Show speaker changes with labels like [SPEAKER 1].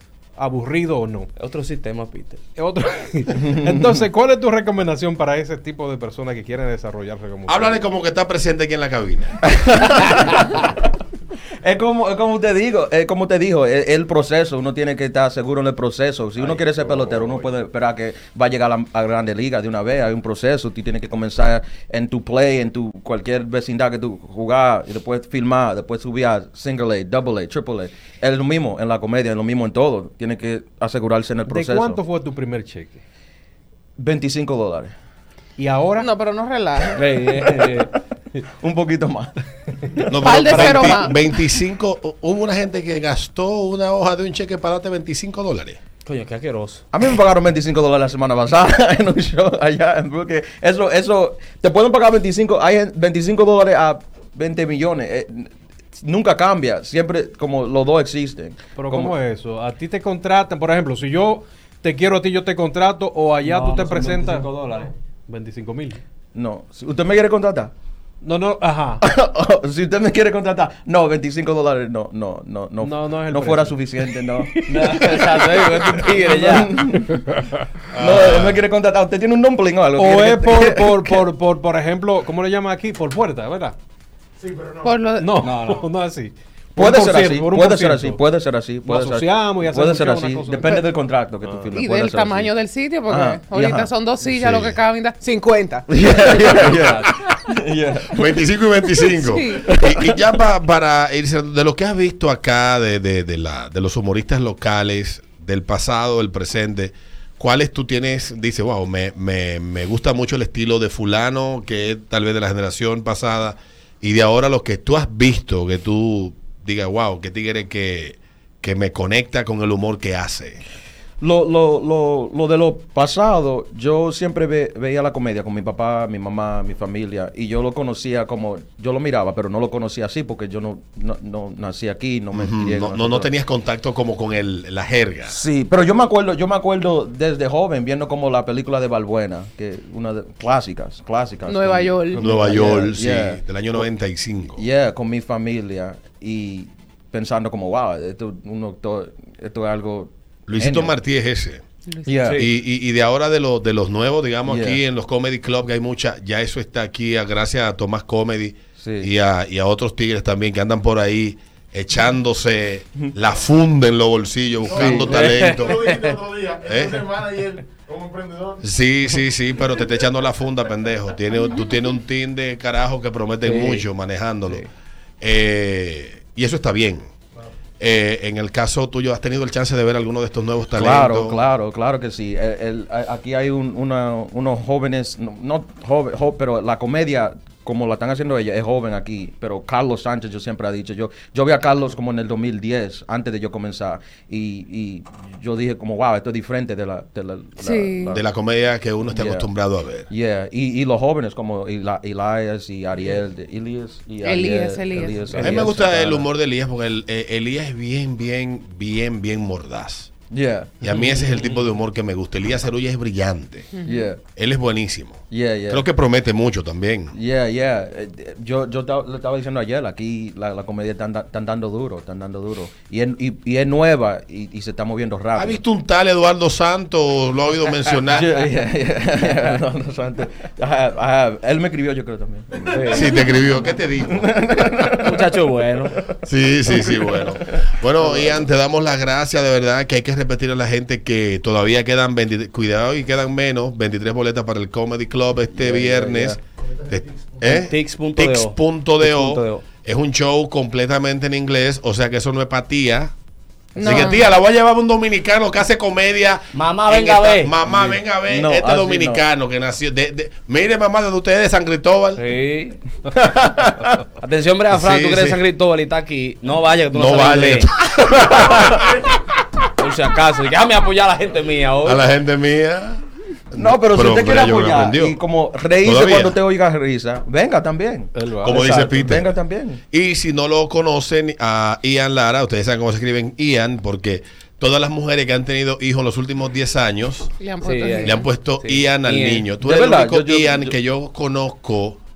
[SPEAKER 1] aburridos o no.
[SPEAKER 2] Otro sistema, Peter.
[SPEAKER 1] Es otro- Entonces, ¿cuál es tu recomendación para ese tipo de personas que quieren desarrollarse como
[SPEAKER 3] Háblale como que está presente aquí en la cabina.
[SPEAKER 4] Es como, es como te digo, es como te dijo, es, es el proceso, uno tiene que estar seguro en el proceso. Si uno quiere ser pelotero, uno puede esperar que va a llegar a, la a grande liga de una vez, hay un proceso, tú tienes que comenzar en tu play, en tu cualquier vecindad que tú jugar, y después filmar, después subir a single A, double A, triple A. Es lo mismo en la comedia, es lo mismo en todo. Tiene que asegurarse en el
[SPEAKER 1] ¿De
[SPEAKER 4] proceso.
[SPEAKER 1] cuánto fue tu primer cheque?
[SPEAKER 4] 25 dólares.
[SPEAKER 1] Y ahora
[SPEAKER 5] No, pero no relajes.
[SPEAKER 2] Ey, eh, eh.
[SPEAKER 4] Un poquito más.
[SPEAKER 3] No,
[SPEAKER 5] Par de
[SPEAKER 3] pero
[SPEAKER 5] cero
[SPEAKER 3] 20
[SPEAKER 5] más.
[SPEAKER 3] 25, hu- hubo una gente que gastó una hoja de un cheque para darte 25 dólares.
[SPEAKER 2] Coño, qué asqueroso.
[SPEAKER 4] A mí me pagaron 25 dólares la semana pasada en un show allá en Brooklyn. Eso, eso, te pueden pagar 25, hay en- 25 dólares a 20 millones. Eh, n- nunca cambia, siempre como los dos existen.
[SPEAKER 1] Pero ¿cómo es eso? ¿A ti te contratan? Por ejemplo, si yo te quiero a ti, yo te contrato o allá
[SPEAKER 2] No,
[SPEAKER 1] tú te
[SPEAKER 2] no son
[SPEAKER 1] presentas...
[SPEAKER 2] 25 dólares.
[SPEAKER 1] 25 mil.
[SPEAKER 4] No, si usted me quiere contratar.
[SPEAKER 1] No, no, ajá.
[SPEAKER 4] si usted me quiere contratar, no, 25 dólares no, no, no, no,
[SPEAKER 1] No, no es el
[SPEAKER 4] fuera
[SPEAKER 1] precio.
[SPEAKER 4] suficiente, no.
[SPEAKER 2] No, exacto, ey, este tigre ya.
[SPEAKER 4] No, él me quiere contratar, usted tiene un dumpling o algo.
[SPEAKER 1] O
[SPEAKER 4] ¿Quiere
[SPEAKER 1] es
[SPEAKER 4] que-
[SPEAKER 1] por, por, por, por, por ejemplo, ¿cómo le llaman aquí? Por puerta, ¿verdad?
[SPEAKER 5] Por lo de-
[SPEAKER 1] No,
[SPEAKER 2] No,
[SPEAKER 1] no,
[SPEAKER 2] no.
[SPEAKER 1] es así. Por
[SPEAKER 4] Puede
[SPEAKER 1] un
[SPEAKER 4] ser
[SPEAKER 1] concierto,
[SPEAKER 4] así,
[SPEAKER 1] por un
[SPEAKER 4] puede ser
[SPEAKER 1] concierto.
[SPEAKER 4] así, puede ser así, puede ser así.
[SPEAKER 1] asociamos y
[SPEAKER 4] Puede
[SPEAKER 1] hacemos
[SPEAKER 4] ser
[SPEAKER 1] una
[SPEAKER 4] así,
[SPEAKER 1] cosa.
[SPEAKER 4] depende del contrato que tú firmes.
[SPEAKER 5] Y
[SPEAKER 4] puede
[SPEAKER 5] del
[SPEAKER 4] ser así.
[SPEAKER 5] tamaño del sitio, porque
[SPEAKER 4] Ajá,
[SPEAKER 5] ahorita
[SPEAKER 4] ajá.
[SPEAKER 5] son dos sillas
[SPEAKER 3] Sí.
[SPEAKER 5] lo que caben. da- 50.
[SPEAKER 4] Yeah, yeah, yeah. Yeah.
[SPEAKER 3] 25 y 25.
[SPEAKER 5] Sí.
[SPEAKER 3] Y, y ya pa- para irse, de lo que has visto acá, de, de, de la, de los humoristas locales, del pasado, del presente, ¿cuáles tú tienes? Dice, wow, me, me, me gusta mucho el estilo de fulano, que es tal vez de la generación pasada, y de ahora los que tú has visto, que tú digas, wow, qué tigre que, que me conecta con el humor que hace.
[SPEAKER 4] Lo, lo, lo, lo de lo pasado, yo siempre ve- veía la comedia con mi papá, mi mamá, mi familia, y yo lo conocía como, yo lo miraba, pero no lo conocía así porque yo no, no, no nací aquí, no me crié
[SPEAKER 3] No,
[SPEAKER 4] con
[SPEAKER 3] no, no
[SPEAKER 4] nosotros.
[SPEAKER 3] tenías contacto como con el, la jerga.
[SPEAKER 4] Sí, pero yo me acuerdo, yo me acuerdo desde joven viendo como la película de Balbuena, que una de clásicas, clásicas.
[SPEAKER 5] Nueva
[SPEAKER 4] Con-
[SPEAKER 5] York.
[SPEAKER 3] Nueva
[SPEAKER 4] Yeah,
[SPEAKER 3] York, sí,
[SPEAKER 4] yeah. Oh.
[SPEAKER 3] del año 95.
[SPEAKER 4] Yeah, con mi familia y pensando como, wow, esto, uno, to- esto es algo...
[SPEAKER 3] Luisito
[SPEAKER 4] genio".
[SPEAKER 3] Martí es ese.
[SPEAKER 4] Yeah.
[SPEAKER 1] Sí.
[SPEAKER 3] Y, y- y de ahora de, los de los nuevos, digamos,
[SPEAKER 4] Yeah.
[SPEAKER 3] aquí en los Comedy Club, que hay mucha, ya eso está aquí, a- gracias a Tomás Comedy
[SPEAKER 4] Sí.
[SPEAKER 3] y, a, y a otros tigres también que andan por ahí echándose la funda en los bolsillos, buscando
[SPEAKER 4] Sí.
[SPEAKER 3] talento.
[SPEAKER 6] Tú lo dijiste otro día,
[SPEAKER 3] ¿Eh?
[SPEAKER 6] entonces manager como emprendedor.
[SPEAKER 3] Sí, sí, sí, pero te está echando la funda, pendejo. Tiene, tú tienes un team de carajo que promete mucho manejándolo. Eh, y eso está bien. Eh, en el caso tuyo, ¿has tenido el chance de ver alguno de estos nuevos talentos?
[SPEAKER 4] Claro, claro, claro que sí. El- el- a- aquí hay un- una- unos jóvenes, no, no joven, jo- pero la comedia como la están haciendo ella es joven aquí, pero Carlos Sánchez yo siempre he dicho, yo yo vi a Carlos como en el 2010, antes de yo comenzar, y, y yo dije como, wow, esto es diferente de la... De la, la-
[SPEAKER 5] Sí.
[SPEAKER 3] De la comedia que uno está
[SPEAKER 4] Yeah.
[SPEAKER 3] acostumbrado a ver.
[SPEAKER 4] Yeah, y, y los jóvenes como Eli- Elias y Ariel, de- Elias y
[SPEAKER 5] Elías,
[SPEAKER 4] Ariel,
[SPEAKER 5] Elías.
[SPEAKER 4] Elías,
[SPEAKER 3] A mí me
[SPEAKER 4] Ariel
[SPEAKER 3] gusta el
[SPEAKER 4] Santana.
[SPEAKER 3] humor de Elías porque el- eh, Elías es bien, bien, bien, bien mordaz.
[SPEAKER 4] Yeah.
[SPEAKER 3] Y a mí ese es el tipo de humor que me gusta. Elías Cerulla es brillante.
[SPEAKER 4] Yeah.
[SPEAKER 3] Él es buenísimo.
[SPEAKER 4] Yeah, yeah.
[SPEAKER 3] Creo que promete mucho también.
[SPEAKER 4] Yeah, yeah. Eh, eh, Yo, yo ta- lo estaba diciendo ayer, aquí la, la comedia están, da- están dando duro, están dando duro. Y es, y, y es nueva y, y se está moviendo rápido.
[SPEAKER 3] ¿Ha visto un tal Eduardo Santos? ¿Lo ha oído mencionar?
[SPEAKER 4] Yeah, yeah, yeah. No, no, solamente- I have- I have. Él me escribió, yo creo también.
[SPEAKER 3] Sí, te escribió. ¿Qué te dijo?
[SPEAKER 2] Muchacho bueno.
[SPEAKER 3] Sí, sí, sí, bueno. Bueno, Ian, te damos las gracias, de verdad, que hay que repetir a la gente que todavía quedan 23, cuidado y quedan menos, 23 boletas para el Comedy Club este viernes. Te- ¿Eh?
[SPEAKER 2] Tix.do.
[SPEAKER 3] Tix.do.
[SPEAKER 2] Tix.do.
[SPEAKER 3] Es un show completamente en inglés, o sea que eso no es para tía. Así
[SPEAKER 5] No.
[SPEAKER 3] que tía, la voy a llevar a un dominicano que hace comedia.
[SPEAKER 2] Mamá,
[SPEAKER 3] en
[SPEAKER 2] venga a ver.
[SPEAKER 3] Mamá, venga a ver.
[SPEAKER 4] No,
[SPEAKER 3] este
[SPEAKER 4] así
[SPEAKER 3] dominicano que nació. de- de- mire, mamá, de ustedes de San Cristóbal.
[SPEAKER 2] Sí. Atención, Brea Fran,
[SPEAKER 3] Sí,
[SPEAKER 2] tú crees
[SPEAKER 3] sí.
[SPEAKER 2] San Cristóbal y está aquí. No vaya, que tú no,
[SPEAKER 3] No
[SPEAKER 2] sabes
[SPEAKER 3] vale.
[SPEAKER 2] inglés. Por si acaso, déjame apoyar a la gente mía hoy.
[SPEAKER 3] A la gente mía.
[SPEAKER 4] No, pero, si usted quiere
[SPEAKER 3] mira, yo me
[SPEAKER 4] apoyar
[SPEAKER 3] aprendió.
[SPEAKER 4] y como reírse
[SPEAKER 3] Todavía.
[SPEAKER 4] cuando te oiga risa, venga también.
[SPEAKER 1] Él va.
[SPEAKER 3] Como dice Peter.
[SPEAKER 4] Venga también.
[SPEAKER 3] Y si no lo conocen a Ian Lara, ustedes saben cómo se escriben Ian, porque todas las mujeres que han tenido hijos en los últimos 10 años
[SPEAKER 5] Le han
[SPEAKER 2] Sí,
[SPEAKER 5] puesto
[SPEAKER 2] ahí.
[SPEAKER 3] le han puesto
[SPEAKER 2] Sí.
[SPEAKER 3] Ian al
[SPEAKER 2] Ian.
[SPEAKER 3] niño. Tú
[SPEAKER 4] De
[SPEAKER 3] eres
[SPEAKER 4] verdad,
[SPEAKER 3] el único
[SPEAKER 4] yo- yo-
[SPEAKER 3] Ian
[SPEAKER 4] yo-
[SPEAKER 3] que yo conozco